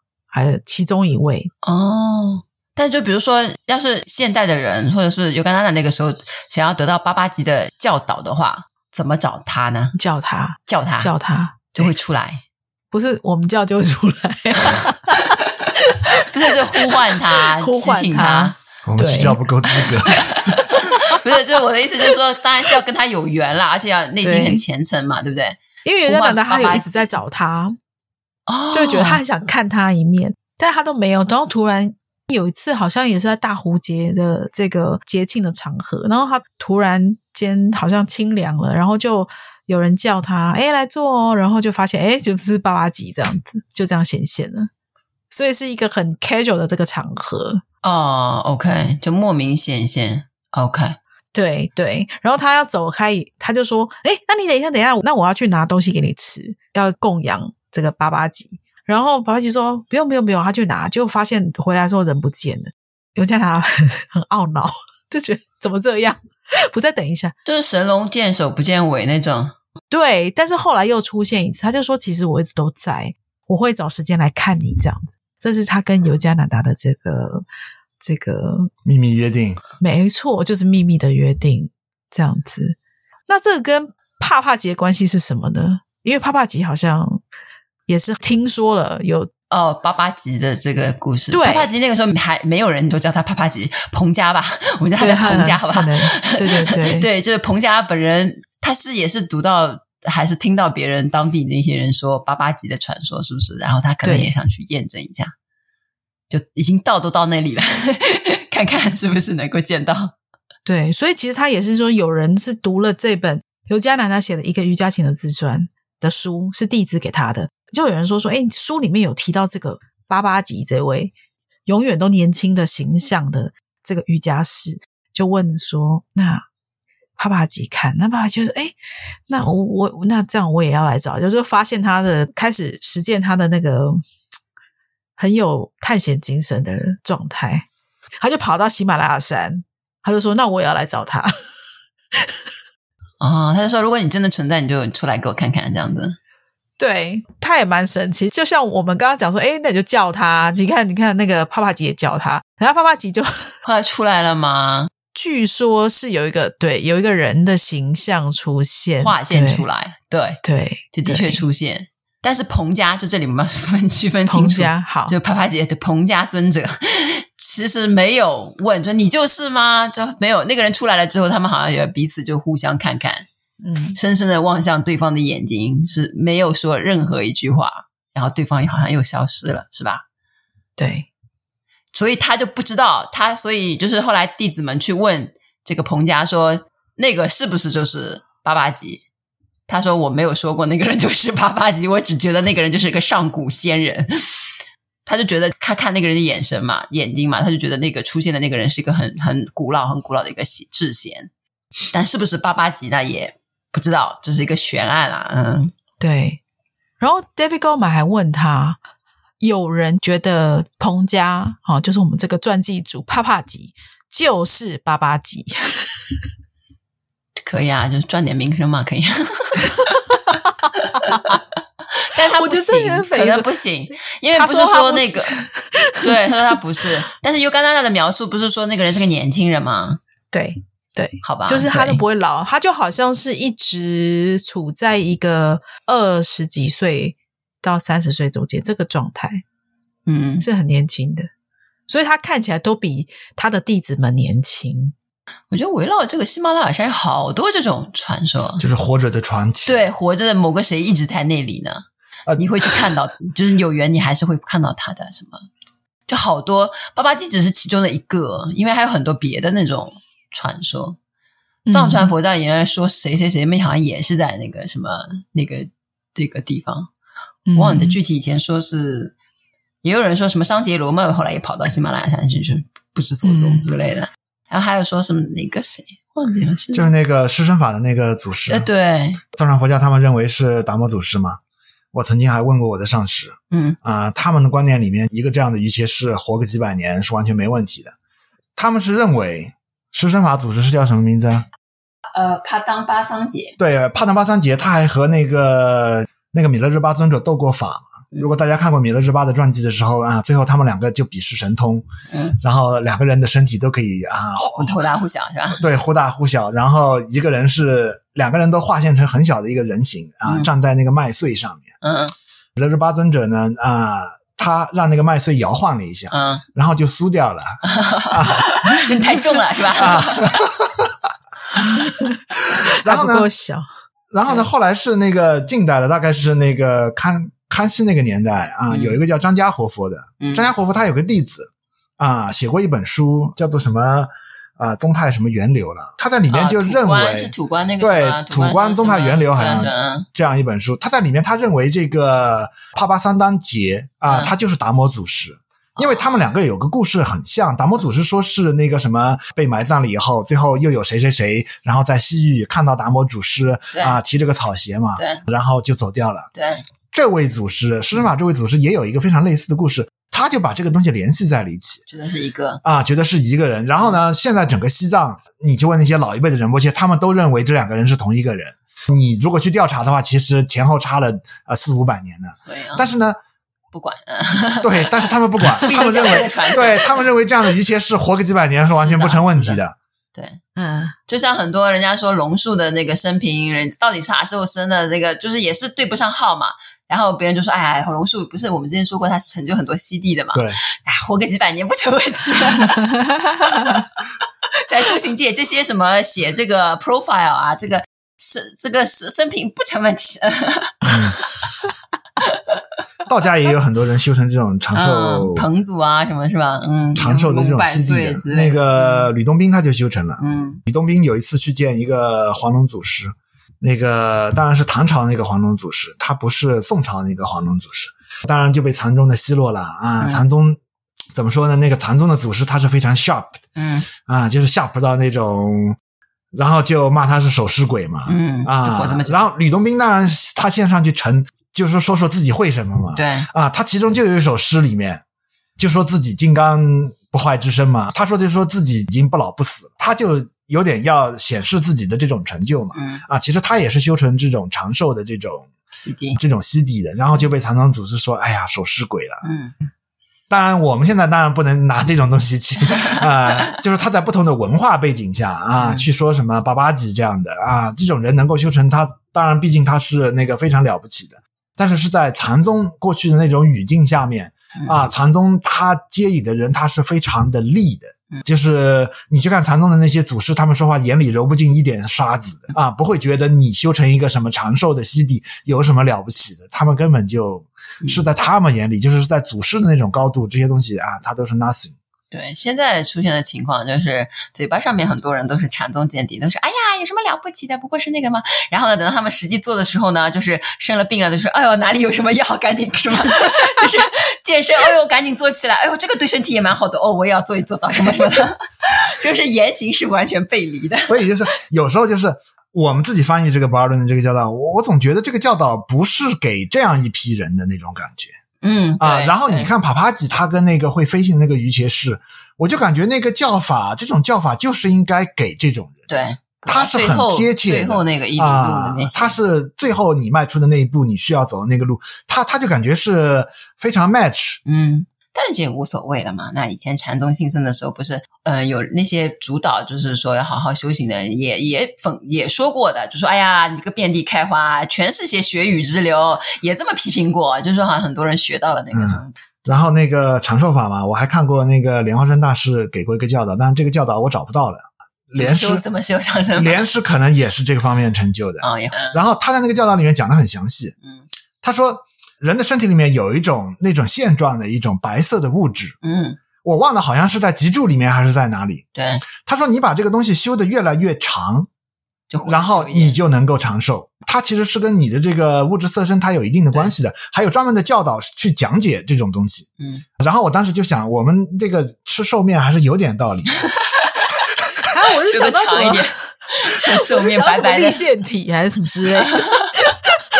还有其中一位，哦，但就比如说，要是现代的人或者是尤甘娜娜那个时候想要得到巴巴吉的教导的话，怎么找他呢？叫他叫他，叫他，就会出来，不是我们叫就会出来， 不是就呼唤他，呼唤指请他他，我们对去教不够资格。不是，就是我的意思，就是说，当然是要跟他有缘啦，而且要内心对很虔诚嘛，对不对？因为尤加南达呼唤他巴巴有吉一直在找他，哦就会觉得他很想看他一面，但他都没有。然后突然有一次，好像也是在大壶节的这个节庆的场合，然后他突然间好像清凉了，然后就有人叫他，哎，来坐哦，然后就发现，哎，这不是八八级这样子，就这样显现了。所以是一个很 casual 的这个场合，哦，OK，就莫名显现，OK，对对。然后他要走开，他就说：“哎，那你等一下，等一下，那我要去拿东西给你吃，要供养这个八八级。”然后八八级说：“不用不用不用，他去拿。”结果发现回来之后人不见了，尤加达 很懊恼，就觉得怎么这样？不再等一下，就是神龙见首不见尾那种。对。但是后来又出现一次，他就说：“其实我一直都在，我会找时间来看你这样子。”这是他跟尤加拿达的这个这个秘密约定，哦没错，就是秘密的约定这样子。那这个跟帕帕吉的关系是什么呢？因为帕帕吉好像也是听说了有哦，巴巴吉的这个故事，对帕帕吉那个时候还没有人都叫他帕帕吉，彭家吧， 我们叫他对叫彭家可吧，能可能 对对对对，就是彭家本人，他是也是读到还是听到别人当地那些人说巴巴吉的传说，是不是？然后他可能对也想去验证一下，就已经到都到那里了， 看看是不是能够见到。 对，所以其实他也是说，有人是读了这本尤加南他写的一个瑜伽琴的自传的书，是弟子给他的，就有人说说，哎，书里面有提到这个八八级这位永远都年轻的形象的这个瑜伽师，就问说，那帕帕吉看，那帕帕吉就说，哎，那我我那这样我也要来找，就是发现他的开始实践他的那个很有探险精神的状态，他就跑到喜马拉雅山。他就说：“那我也要来找他。 哦，他就说，如果你真的存在，你就出来给我看看，这样子。对，他也蛮神奇。就像我们刚刚讲说，哎，那你就叫他。你看，你看那个帕帕吉也叫他，然后帕帕吉就 后来出来了吗？据说是有一个对有一个人的形象出现，划线出来，来，对，对，就的确对出现。但是彭家就这里我们要分 区分清彭楚，家好，就啪啪姐的彭家尊者， 其实没有问说你就是吗？就没有那个人出来了之后，他们好像也彼此就互相看看，嗯，深深的望向对方的眼睛，是没有说任何一句话，然后对方好像又消失了，是吧？对，所以他就不知道他，所以就是后来弟子们去问这个彭家说，那个是不是就是八八级？他说我没有说过那个人就是八八级，我只觉得那个人就是个上古仙人。 他就觉得他看那个人的眼神嘛，眼睛嘛，他就觉得那个出现的那个人是一个很很古老、很古老的一个喜智贤，但是不是八八级那也不知道，就是一个悬案啦。嗯，对。然后 David Goldman 还问他，有人觉得彭家，哦，就是我们这个传记组帕帕吉就是巴巴吉， 可以啊，就是赚点名声嘛，可以。但他我不觉得这个行，很匪可能夷不行，因为他不是说他说不那个是， 对，他说他不是，但是尤甘娜娜的描述不是说那个人是个年轻人吗？对对，好吧，就是他都啊对不会老，他就好像是一直处在一个二十几岁到三十岁中间这个状态，嗯，是很年轻的，所以他看起来都比他的弟子们年轻。我觉得围绕这个喜马拉雅山有好多这种传说，就是活着的传奇。对，活着的某个谁一直在那里呢？啊你会去看 到，就是有缘，你还是会看到他的什么，就好多八八鸡只是其中的一个，因为还有很多别的那种传说。藏传佛教原来说谁谁谁们好像也是在那个什么那个这个地方，嗯忘了具体以前说是，也有人说什么商杰罗曼后来也跑到喜马拉雅山去，就是不知所踪之类的。然后还有说什么哪个谁忘记了是嗯就是那个师生法的那个祖师呃，对，藏传佛教他们认为是达摩祖师嘛。我曾经还问过我的上师嗯啊、他们的观念里面，一个这样的瑜伽士活个几百年是完全没问题的。他们是认为师生法祖师是叫什么名字啊？呃，帕当巴桑杰，对，帕坦巴桑杰他还和那个那个米勒日巴尊者斗过法嘛。如果大家看过米勒日巴的传记的时候啊，最后他们两个就比试神通，嗯，然后两个人的身体都可以啊，头大户小是吧？对，忽大忽小，然后一个人是两个人都化现成很小的一个人形啊，嗯站在那个麦穗上面。嗯米勒日巴尊者呢啊。他让那个麦穗摇晃了一下，嗯，然后就酥掉了。 就你太重了是吧？啊然后还呢不够小，然嗯后呢，后来是那个近代的，大概是那个康康熙那个年代啊，嗯有一个叫张家活佛的，嗯张家活佛他有个弟子啊，写过一本书，叫做什么啊，宗派什么源流了。他在里面就啊土认官是为土官那个对什么啊土官宗派源流好像对嗯这样一本书，他在里面他认为这个帕巴桑丹杰嗯啊，哦他就是达摩祖师。因为他们两个有个故事很像，达摩祖师说是那个什么被埋葬了以后，最后又有谁谁谁，然后在西域看到达摩祖师对啊提着个草鞋嘛，对然后就走掉了。对，这位祖师，施神法这位祖师也有一个非常类似的故事，他就把这个东西联系在了一起觉得是一个啊，觉得是一个人。然嗯后呢，现在整个西藏，你去问那些老一辈的仁波切，他们都认为这两个人是同一个人。你如果去调查的话，其实前后差了呃四五百年呢。所以啊， 但是呢，不管，嗯对，但是他们 不管，不一定他们认讲这为个传，承对他们认为这样的一切是活个几百年是完全不成问题是的。对。 嗯，就像很多人家说龙树的那个生平，人到底啥时候生的，那个就是也是对不上号嘛。然后别人就说：“哎呀，龙树不是我们之前说过他成就很多西地的嘛？对，哎，活个几百年不成问题。” 在修行界，这些什么写这个 profile 啊，这个生这个生生平不成问题。道家也有很多人修成这种长寿嗯、、彭祖啊什么是吧？嗯，长寿的这种百西岁地之的。类的那个吕洞宾他就修成了。嗯吕洞宾有一次去见一个黄龙祖师，那个当然是唐朝那个黄龙祖师，他不是宋朝那个黄龙祖师，当然就被禅宗的奚落了啊。嗯禅宗怎么说呢？那个禅宗的祖师他是非常 sharp 的嗯啊，就是 sharp 到那种，然后就骂他是手尸鬼嘛、嗯就啊活这么。久，然后吕洞宾当然他先上去陈，就是说说自己会什么嘛。对，啊，他其中就有一首诗里面就说自己金刚不坏之身嘛，他说就说自己已经不老不死，他就有点要显示自己的这种成就嘛。嗯，啊，其实他也是修成这种长寿的这种西地，这种西底的，然后就被常常祖师说：“哎呀，手尸鬼了。”嗯当然，我们现在当然不能拿这种东西去 啊、就是他在不同的文化背景下啊，嗯去说什么巴巴吉这样的啊，这种人能够修成他，当然毕竟他是那个非常了不起的，但是是在禅宗过去的那种语境下面嗯啊，禅宗他接引的人他是非常的利的。就是你去看禅宗的那些祖师，他们说话眼里揉不进一点沙子的啊，不会觉得你修成一个什么长寿的西地有什么了不起的，他们根本就是在他们眼里，就是在祖师的那种高度，这些东西啊，它都是 nothing。对，现在出现的情况就是，嘴巴上面很多人都是禅宗见底，都是哎呀，有什么了不起的，不过是那个嘛。然后呢，等到他们实际做的时候呢，就是生了病了，就是哎呦，哪里有什么药，赶紧什么， 就是健身，哎呦，赶紧做起来，哎呦，这个对身体也蛮好的哦，我也要做一做到什么什么 的，就是言行是完全背离的。所以就是有时候就是我们自己翻译这个巴尔顿的这个教导，我我总觉得这个教导不是给这样一批人的那种感觉嗯啊。对然后对你看帕帕吉他跟那个会飞行的那个鱼学士，我就感觉那个叫法，这种叫法就是应该给这种人。对它是很贴切最后的那个一里路的啊那些，，它是最后你迈出的那一步，你需要走的那个路，它它就感觉是非常 match，嗯，但是也无所谓了嘛。那以前禅宗兴盛的时候，不是嗯、呃有那些主导，就是说要好好修行的人也，也讽也说过的，就说哎呀，你个遍地开花，全是些血雨之流，也这么批评过，就是说好像很多人学到了那个东西。嗯然后那个长寿法嘛，我还看过那个莲花生大师给过一个教导，但是这个教导我找不到了。莲师怎么修怎么修长生法莲师可能也是这个方面成就的。啊、也然后他在那个教导里面讲的很详细，嗯他说人的身体里面有一种那种线状的一种白色的物质，嗯，我忘了好像是在脊柱里面还是在哪里。对，他说你把这个东西修得越来越长，就然后有一点你就能够长寿。它其实是跟你的这个物质色身它有一定的关系的，还有专门的教导去讲解这种东西。嗯，然后我当时就想，我们这个吃寿面还是有点道理。 然啊后我就修想的到什长一么点， 就寿我就命想到白什么白的立腺体还是什么之类 的，